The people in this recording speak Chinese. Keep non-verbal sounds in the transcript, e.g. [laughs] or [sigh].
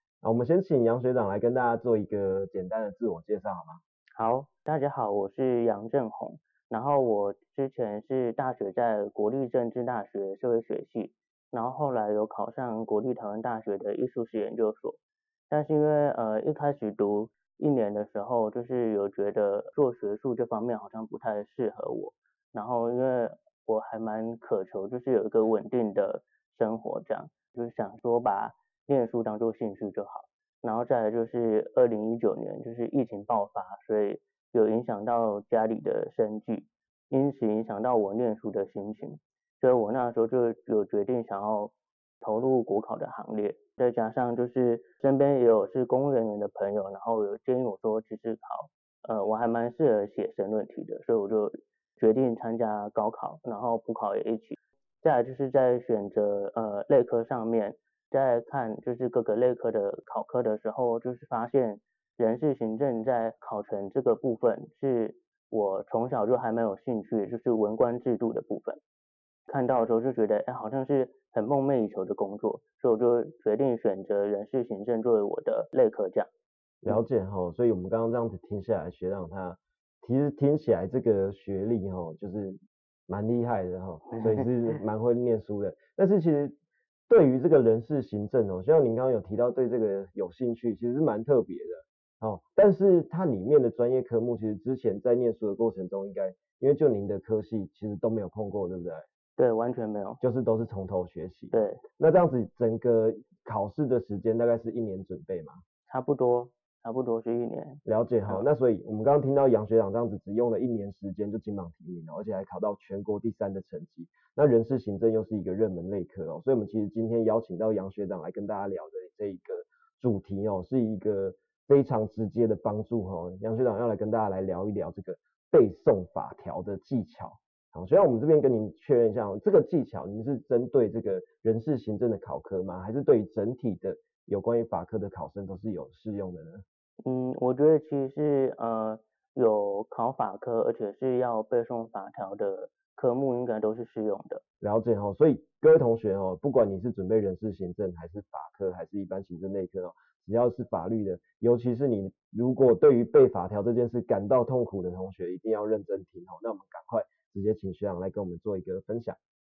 那我们先请杨学长来跟大家做一个简单的自我介绍好吗？好，大家好，我是杨正宏。然后我之前是大学在国立政治大学社会学系，然后后来有考上国立台湾大学的艺术史研究所。但是因为呃一开始读一年的时候，就是有觉得做学术这方面好像不太适合我，然后因为我还蛮渴求，就是有一个稳定的生活，这样就是想说把念书当做兴趣就好。然后再来就是二零一九年，就是疫情爆发，所以有影响到家里的生计，因此影响到我念书的心情，所以我那时候就有决定想要投入国考的行列。再加上就是身边也有是公务人员的朋友，然后有建议我说，其实考，呃，我还蛮适合写申论题的，所以我就决定参加高考，然后补考也一起。再来就是在选择呃类科上面，在看就是各个类科的考科的时候，就是发现人事行政在考成这个部分是我从小就还蛮有兴趣，就是文官制度的部分。看到的时候就觉得，哎，好像是很梦寐以求的工作，所以我就决定选择人事行政作为我的类科这样。了解哈，所以我们刚刚这样子听下来，学长他其实听起来这个学历哈，就是蛮厉害的哈，[laughs] 所以是蛮会 [laughs] 念书的。但是其实对于这个人事行政哦，像您刚刚有提到对这个有兴趣，其实是蛮特别的哦。但是它里面的专业科目，其实之前在念书的过程中，应该因为就您的科系，其实都没有碰过，对不对？对，完全没有，就是都是从头学习。对，那这样子整个考试的时间大概是一年准备吗？差不多，差不多是一年。了解哈，那所以我们刚刚听到杨学长这样子，只用了一年时间就金榜题名了，而且还考到全国第三的成绩。那人事行政又是一个热门类科哦，所以我们其实今天邀请到杨学长来跟大家聊的这一个主题哦，是一个非常直接的帮助哈。杨学长要来跟大家来聊一聊这个背诵法条的技巧。所以，我们这边跟您确认一下，这个技巧您是针对这个人事行政的考科吗？还是对于整体的有关于法科的考生都是有适用的呢？嗯，我觉得其实是呃有考法科，而且是要背诵法条的科目，应该都是适用的。了解哈，所以各位同学哦，不管你是准备人事行政，还是法科，还是一般行政内科哦，只要是法律的，尤其是你如果对于背法条这件事感到痛苦的同学，一定要认真听哦。那我们赶快。直接请学长来跟我们做一个分享。